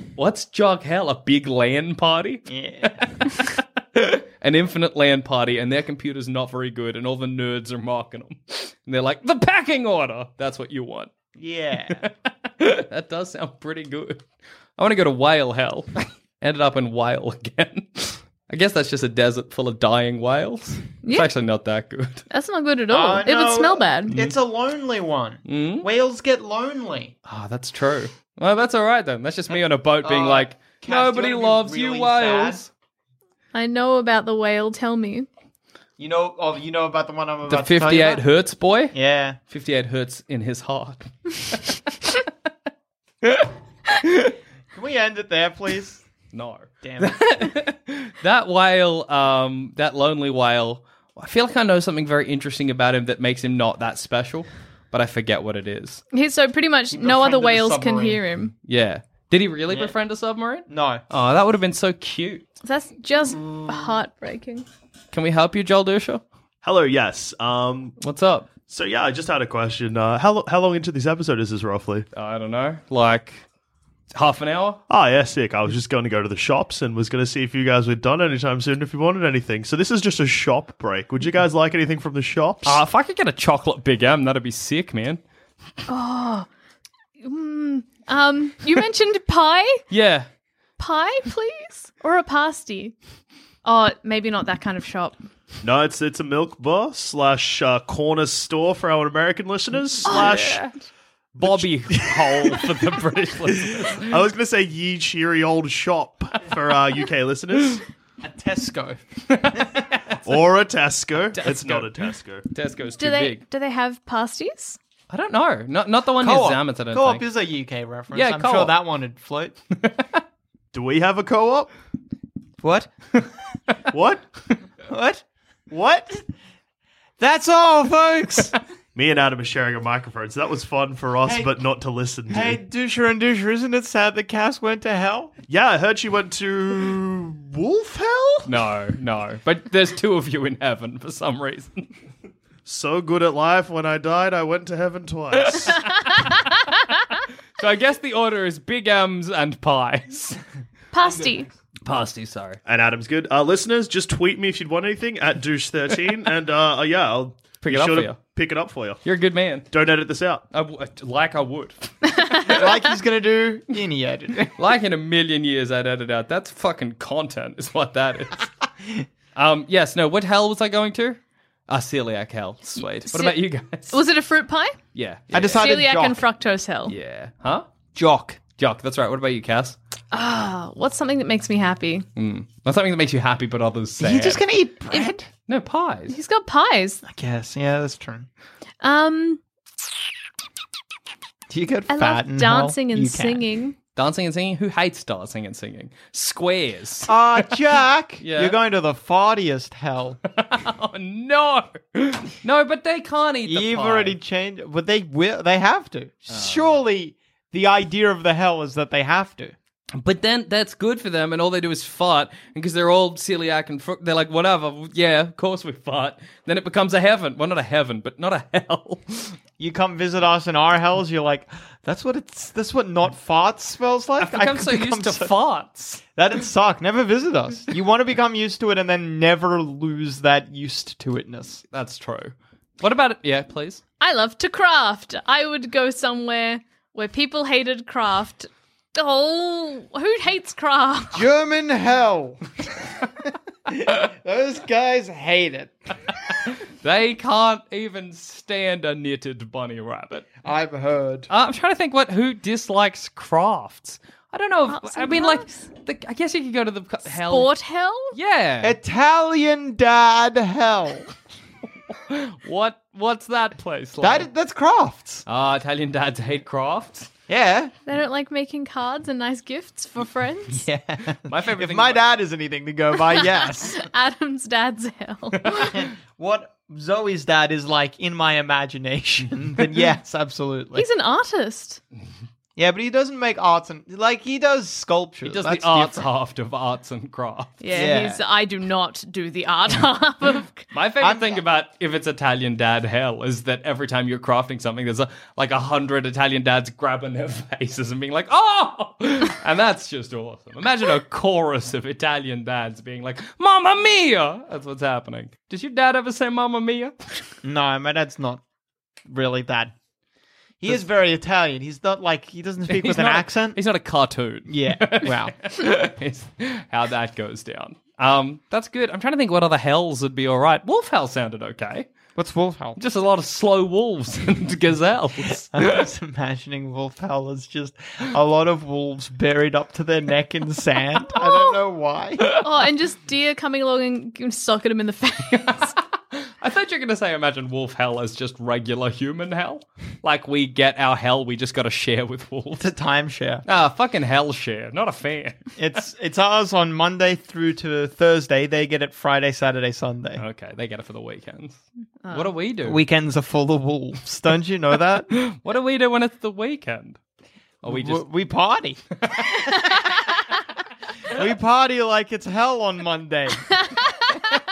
what's jog hell? A big LAN party? Yeah. An infinite LAN party, and their computer's not very good, and all the nerds are mocking them. And they're like, the packing order. That's what you want. Yeah. that does sound pretty good. I want to go to whale hell. Ended up in whale again. I guess that's just a desert full of dying whales. It's Yeah. actually not that good. That's not good at all. Oh, It would no. smell bad. It's a lonely one. Hmm? Whales get lonely. Ah, that's true. Well, that's all right then. That's just me on a boat being Uh, like, Cass, do you nobody wanna be loves really you whales. sad? I know about the whale. Tell me. You know, oh, you know about the one I'm about The to tell you 58 about? Hertz boy. Yeah. 58 Hertz in his heart. Can we end it there, please? No. Damn it. That whale, um, that lonely whale, I feel like I know something very interesting about him that makes him not that special. but I forget what it is. He, so pretty much no befriended other a whales can submarine. hear him. Yeah. Did he really befriend a submarine? No. Oh, that would have been so cute. That's just Mm. heartbreaking. Can we help you, Joel Dusha? Hello, yes. Um, What's up? so yeah, I just had a question. Uh, how lo- how long into this episode is this roughly? I don't know. Like half an hour? Ah, yeah, sick. I was just going to go to the shops and was going to see if you guys were done anytime soon if you wanted anything. So this is just a shop break. Would you guys like anything from the shops? Uh, if I could get a chocolate Big M, that'd be sick, man. Um, you mentioned pie, Yeah. pie, please, or a pasty. Oh, maybe not that kind of shop. no, it's it's a milk bar slash uh, corner store for our American listeners slash. Bobby Hole for the British listeners. I was going to say ye cheery old shop for uh, UK listeners A Tesco. or a Tesco. It's Tesco. not a Tesco. Tesco's Do too they big. do they have pasties? I don't know. Not not the one near Co-op. Zamet, I don't Co-op think. is a UK reference. Yeah, I'm sure co-op. that one would float. Do we have a co-op? what? What? What? What? That's all, folks. Me and Adam are sharing a microphone, so that was fun for us, Hey. but not to listen to. hey, Dusher and Dusher, isn't it sad the cast went to hell? Yeah, I heard she went to Wolf Hell. No, no. But there's two of you in heaven for some reason. So good at life. When I died, I went to heaven twice. So I guess the order is Big M's and pies. Oh, Pasty. Pasty, sorry. and Adam's good. Uh, listeners, just tweet me if you'd want anything at douche13, and uh, uh, yeah, I'll Pick be it up sure for to you. Pick it up for you. You're a good man. Don't edit this out. I w- like I would. like he's gonna do. In he edited. Like in a million years, I'd edit out. That's fucking content, is what that is. um, yes, no. What hell was I going to? Ah, celiac hell. Sweet. What Ce- about you guys? Was it a fruit pie? yeah, yeah. I decided Celiac jock. and fructose hell. Yeah. Huh? jock. Jock. That's right. What about you, Cass? Oh, what's something that makes me happy? Mm. Not something that makes you happy, but others say. You just gonna eat bread? no pies. He's got pies. I guess. Yeah, that's true. Um, Do you get I fat love in hell? dancing and You can. singing. Dancing and singing. Who hates dancing and singing? Squares. Ah, Jack, Yeah. you're going to the fartiest hell. Oh no, no. But they can't eat. The You've pie. already changed, but they will. They have to. Surely, the idea of the hell is that they have to. But then that's good for them, and all they do is fart, because they're all celiac and fru- they're like, whatever, yeah, of course we fart. Then it becomes a heaven. Well, not a heaven, but not a hell. You come visit us in our hells. You're like, that's what it's. That's what not farts smells like. I've become could so become used to so- farts. That'd suck. Never visit us. You want to become used to it and then never lose that used to itness. That's true. What about it? Yeah, please. I love to craft. I would go somewhere where people hated craft. Oh, who hates craft? German hell. Those guys hate it. They can't even stand a knitted bunny rabbit. I've heard. Uh, I'm trying to think what who dislikes crafts. I don't know. If, Arts I and mean, like, crafts? the, I guess you could go to the co- hell. Sport hell? Yeah. Italian dad hell. what? What's that place like? That that's crafts. Ah, Italian dads hate crafts. Yeah. They don't like making cards and nice gifts for friends. Yeah. My favorite If thing. my about- dad is anything to go by, yes. Adam's dad's hell. what Zoe's dad is like in my imagination, then yes, absolutely. He's an artist. yeah, but he doesn't make arts and like he does sculpture. He does That's the arts different. half of arts and crafts. Yeah, Yeah. he's. I do not do the art half of. My favorite I'm- thing about if it's Italian dad hell is that every time you're crafting something, there's a, like a hundred Italian dads grabbing their faces and being like, "Oh!" and that's just awesome. Imagine a chorus of Italian dads being like, "Mamma mia!" That's what's happening. Does your dad ever say "Mamma mia"? No, my dad's not really that. He is very Italian. He's not like he doesn't speak He's with an not a- accent. He's not a cartoon. yeah. Wow. It's how that goes down. Um, that's good. I'm trying to think what other hells would be all right. Wolf hell sounded okay. What's wolf howl? Just a lot of slow wolves and gazelles. I'm just imagining wolf howl as just a lot of wolves buried up to their neck in sand. I don't know why. Oh, and just deer coming along and g- socket him in the face. I thought you were going to say imagine wolf hell as just regular human hell. Like we get our hell, we just got to share with wolves. It's a timeshare. Ah, fucking hell share. Not a fan. It's it's ours on Monday through to Thursday. They get it Friday, Saturday, Sunday. Okay, they get it for the weekends. What do we do? Weekends are full of wolves. Don't you know that? What do we do when it's the weekend? Or we just W- we party. we party like it's hell on Monday.